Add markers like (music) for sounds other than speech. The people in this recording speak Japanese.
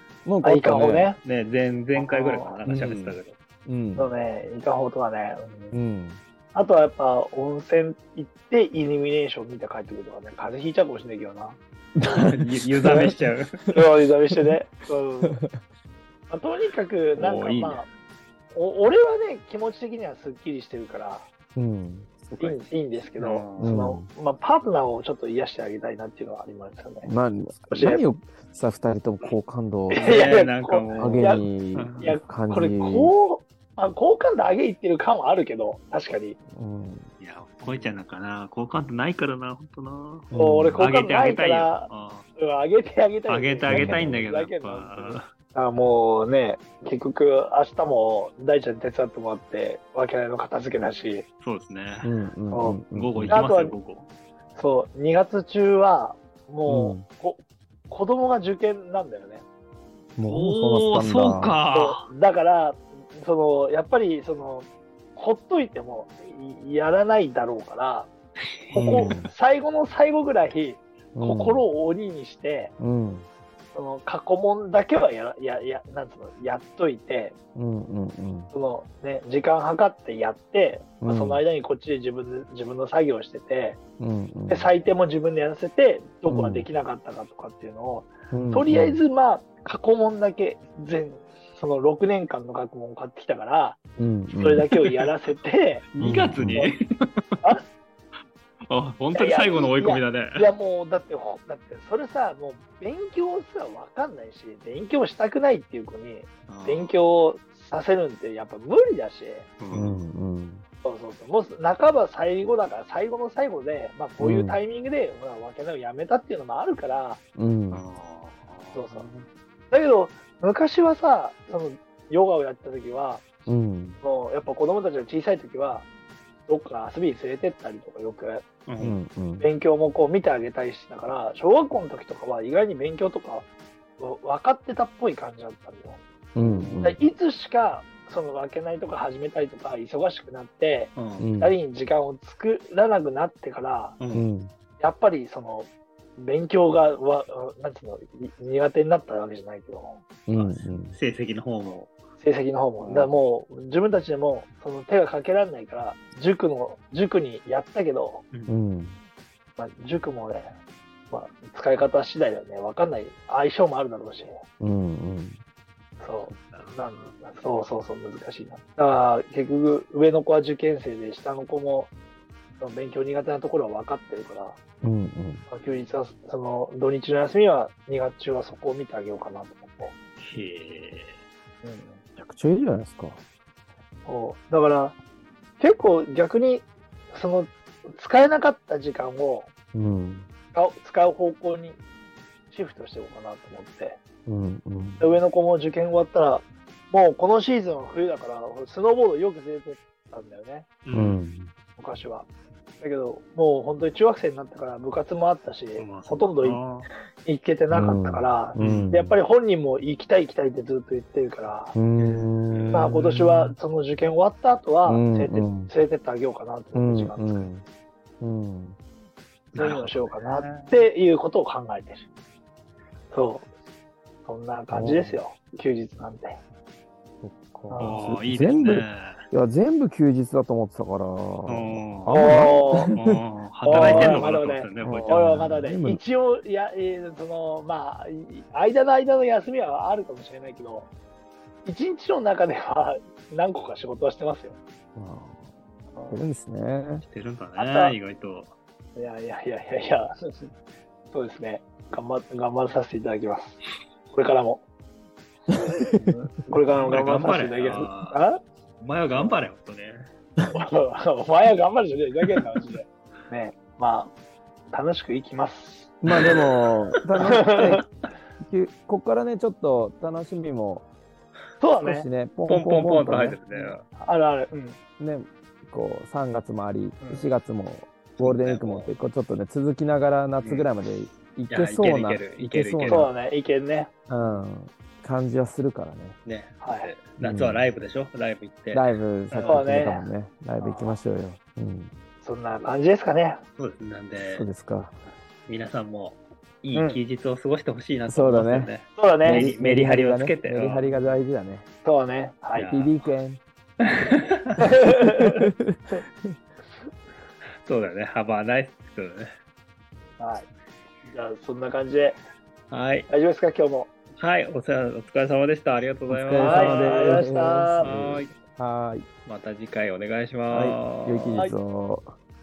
なんかあ、あイっカたホね。ね、前、前回ぐらいかな、なんか喋ってたけど。うんそうね、イカホとかね、ううんんあとはやっぱ温泉行ってイルミネーション見て帰ってくるとかね、風邪ひいちゃうかもしれないけどな。ゆ湯冷めしちゃう。そういう旅してね。 (laughs) うんまあ、とにかく、なんかおーいいねまあお俺はね、気持ち的にはすっきりしてるから、うんいいいいんですけど、うんそのまあ、パートナーをちょっと癒してあげたいなっていうのはありますよね。何少し何をさ二人とも好感度をいやいやねなんかも上う。げやにいや感じこれ、こう、まあ、好感度上げいってる感はあるけど、確かに。うん (laughs) いや、こえちゃんなんかな、好感度ないからな、ほんとな。うんそう俺こ好あ感度げてあげたいないかよ。うんうん上げてあげたい。あげてあげたいんだけど、やっけどぱ。あもうね、結局、明日も大ちゃんに手伝ってもらって、わけないの片付けだし、そうですねう。んうんうんうん午後行きますあとはよ、午後。そう、2月中は、うもんう、こ子供が受験なんだよね。もおうおー、そうなそうったんだ。か。そうだから、その、やっぱり、その、ほっといても、いやらないだろうから、ここうん、最後の最後ぐらい、うん心を鬼にして、うんその、過去問だけはやら、や、や、なんつうの、やっといて、うんうんうんそのね、時間計ってやって、まあうんその間にこっちで自分で自分の作業しててうんうんで採点も自分でやらせてどこができなかったかとかっていうのを、うんとりあえずまあ過去問だけ全その6年間の過去問を買ってきたからうんそれだけをやらせて、 (laughs) うん2月にああ、本当に最後の追い込みだね。いやもうだってほだってそれさもう勉強さわかんないし勉強したくないっていう子に勉強をさせるんってやっぱ無理だし。う。うんんうんそうそうそう。もう半ば最後だから、最後の最後で、まあこういうタイミングで、ほら、わけないをやめたっていうのもあるから、うんあーそうそう。だけど、昔はさ、その、ヨガをやった時は、うんもうやっぱ子供たちが小さい時は、どっか遊びに連れてったりとかよくうんうんうん勉強もこう見てあげたりしてたから小学校の時とかは意外に勉強とかわ分かってたっぽい感じだったんだよ。うんだからいつしかその分けないとか始めたりとか忙しくなってううん二ん人に時間を作らなくなってからううんんやっぱりその勉強がわうんなんつうのい苦手になったわけじゃないけどうんうん成績の方も成績の方も。だからもう、自分たちでも、その手がかけられないから、塾の、塾にやったけど、うん。まあ、塾もね、まあ、使い方次第だよね。わかんない。相性もあるだろうし。うん。うん。そう。なんそうそうそう、難しいな。だから、結局、上の子は受験生で、下の子も、その勉強苦手なところは分かってるから、うん。うん。まあ休日は、その、土日の休みは、2月中はそこを見てあげようかなと思って。へえ。うん。めちゃくちゃいいじゃないですか。そう。だから、結構逆に、その、使えなかった時間をうん。使う、使う方向にシフトしていこうかなと思って。うん。うん。上の子も受験終わったら、もうこのシーズンは冬だから、スノーボードよく出てたんだよね。うう。ん。昔は。だけど、もう本当に中学生になってから部活もあったし、ほとんどいあ行けてなかったから、うん。でやっぱり本人も行きたい行きたいってずっと言ってるから、うん。まあ今年は、その受験終わった後はうん連れて、うん連れてってあげようかなってう思ん。う時う間作って、ん。うん。そういうのをしようかなっていうことを考えてる。そう。そんな感じですよ、休日なんて。そっあかあ、いいですね。全部、いや、全部休日だと思ってたから。うんあおーうん働いてんのかなと思ったよね、おいこいつおいはおいまだねでも、一応、いや、えーその、まあ、い間の間の休みはあるかもしれないけど、一日の中では何個か仕事はしてますよ。あすごいですね。してるんだあとね、意外と。いやいやいやいやいや、そうですね。頑張っ頑張らさせていただきます。これからも。うんこれからも頑張らさせていただきまお前は頑張れよ、ほんとね。す。あ (laughs) お前は頑張るじゃねえ、ふざけんな、マジで。ねまあ、楽しく生きます。まあでも、楽しくて、ここからね、ちょっと楽しみもそうだ少しね。ね、ポンポンポンポンと入ってねるね。あるある。うん。ね、こう3月もあり、うん4月もゴールデンウィークも結構ちょっとね続きながら夏ぐらいまでいいやけそうないけるいけるいけるいけるそうだね、意見ね。うん、感じはするからね。ね、はい夏はライブでしょ、ライブ行って。ライブさっき言ってたもんね。ライブ行きましょうよ。うん、そんな感じですかね。そうですなんでそう、ですか。皆さんもいい休日を過ごしてほしいなとうん思いますよそそね。うだうだメね。リメリハリをつけてメリハリが大事だね。そうね。はいいや。ビビケン。そうだよね、幅ないっすよね。 (laughs) はい。じゃあ、そんな感じで、はい、大丈夫ですか、今日も。はい、お世話お疲れ様でした。ありがとうございます。お疲れ様ですはいありがとうございましたははいい。また次回お願いします。はい。良い期日を。は